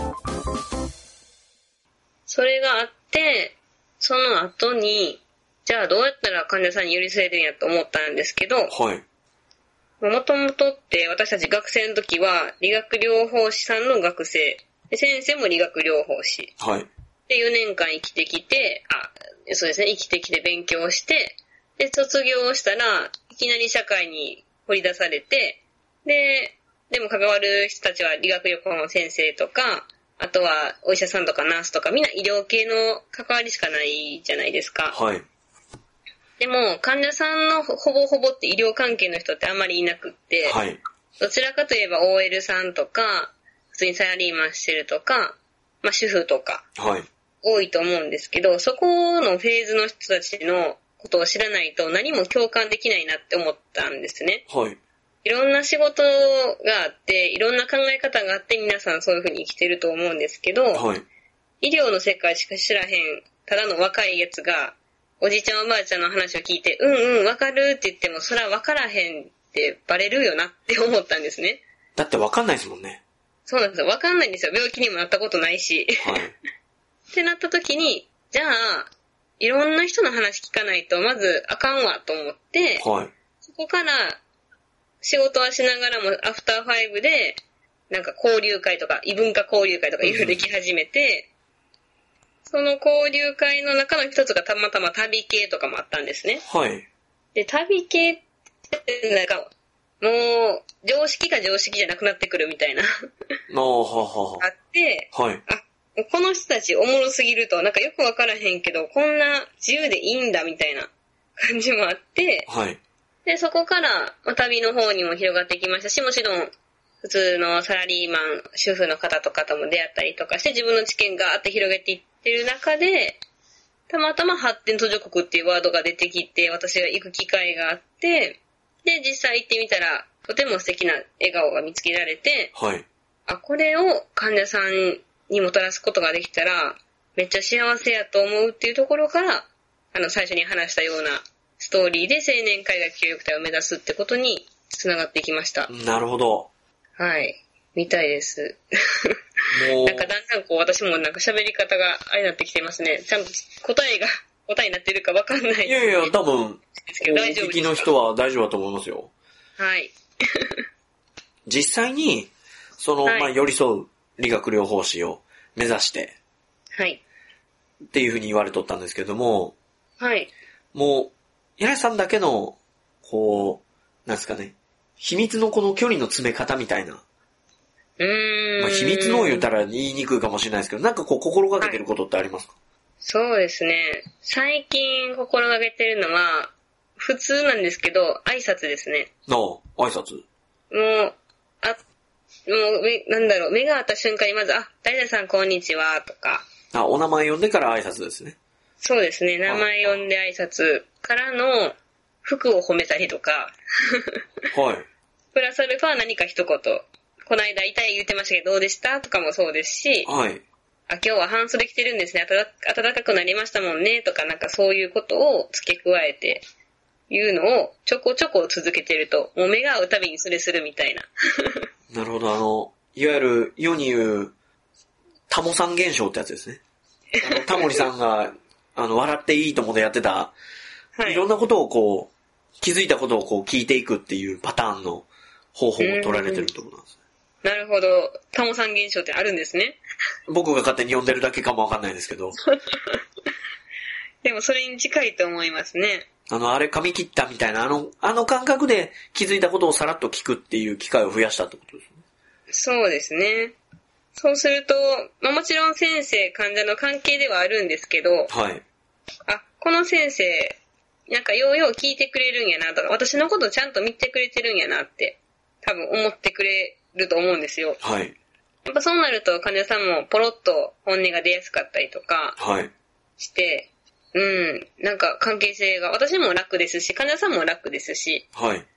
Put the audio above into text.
それがあって、その後に、じゃあどうやったら患者さんに寄り添えるんやと思ったんですけど、はい。もともとって私たち学生の時は理学療法士さんの学生、で先生も理学療法士。はい。で、4年間生きてきて、あ、そうですね、生きてきて勉強して、で、卒業したらいきなり社会に掘り出されて、で、でも関わる人たちは理学療法の先生とか、あとはお医者さんとかナースとか、みんな医療系の関わりしかないじゃないですか。はい。でも、患者さんのほぼほぼって医療関係の人ってあんまりいなくって、はい。どちらかといえば OL さんとか、普通にサラリーマンしてるとか、まあ主婦とか、はい。多いと思うんですけど、そこのフェーズの人たちのことを知らないと何も共感できないなって思ったんですね。はい。いろんな仕事があって、いろんな考え方があって皆さんそういう風に生きてると思うんですけど、はい。医療の世界しか知らへん、ただの若いやつが、おじいちゃんおばあちゃんの話を聞いて、うんうん、わかるって言っても、そらわからへんってバレるよなって思ったんですね。だってわかんないですもんね。そうなんですよ。わかんないんですよ。病気にもなったことないし。はい。ってなった時に、じゃあ、いろんな人の話聞かないと、まずあかんわと思って、はい。そこから、仕事はしながらも、アフターファイブで、なんか交流会とか、異文化交流会とかいろいろでき始めて、その交流会の中の一つがたまたま旅系とかもあったんですね。はい。で、旅系って、なんか、もう、常識が常識じゃなくなってくるみたいな、ああ、はははあって、はい。あ、この人たちおもろすぎると、なんかよくわからへんけど、こんな自由でいいんだみたいな感じもあって、はい。で、そこから、まあ旅の方にも広がってきましたし、もちろん、普通のサラリーマン、主婦の方とかとも出会ったりとかして、自分の知見があって広げていってる中で、たまたま発展途上国っていうワードが出てきて、私が行く機会があって、で、実際行ってみたら、とても素敵な笑顔が見つけられて、はい。あ、これを患者さんにもたらすことができたら、めっちゃ幸せやと思うっていうところから、あの、最初に話したようなストーリーで青年海外協力隊を目指すってことに繋がっていきました。なるほど。はい。みたいです。 もうなん、かだんだんこう私もなんか喋り方があれになってきてますね。ちゃんと答えが、答えになってるかわかんないいでやいや、多分、すけおど、大丈夫聞できすの人は大丈夫だと思いますよ。はい。実際に、その、はいまあ、寄り添う理学療法士を目指してはい。っていうふうに言われとったんですけども、はい。もう、柳井さんだけの、こう、なんですかね、秘密のこの距離の詰め方みたいな、うーん。まあ、秘密のを言ったら言いにくいかもしれないですけど、なんかこう心がけてることってありますか、そうですね。最近心がけてるのは、普通なんですけど、挨拶ですね。の挨拶。もう、あ、もう、めなんだろう、目が合った瞬間にまず、あ、誰々さんこんにちは、とか、あ、お名前呼んでから挨拶ですね。そうですね、名前呼んで挨拶からの、服を褒めたりとか、はい。プラスアルファ何か一言、こないだ痛い言ってましたけどどうでしたとかもそうですし、はい。あ、今日は半袖着てるんですね。暖か暖かくなりましたもんね。とか、なんかそういうことを付け加えて、いうのをちょこちょこ続けてると、もう目が合うたびにそれするみたいな。なるほど、あの、いわゆる世に言う、タモさん現象ってやつ ですね。あのタモリさんが、あの、笑っていいともでやってた、、はいい。ろんなことをこう、気づいたことをこう聞いていくっていうパターンの方法を取られてるってことなんですね。なるほど。タモさん現象ってあるんですね。僕が勝手に呼んでるだけかもわかんないですけど、でもそれに近いと思いますね。あの、あれ髪切ったみたいな、あの、あの感覚で気づいたことをさらっと聞くっていう機会を増やしたってことですね。そうですね。そうすると、まあ、もちろん先生、患者の関係ではあるんですけど、はい。あ、この先生、なんかようよう聞いてくれるんやなとか、私のことちゃんと見てくれてるんやなって、多分思ってくれると思うんですよ。はい。やっぱそうなると患者さんもポロッと本音が出やすかったりとかはい。して、うん。なんか関係性が、私も楽ですし、患者さんも楽ですし、はい。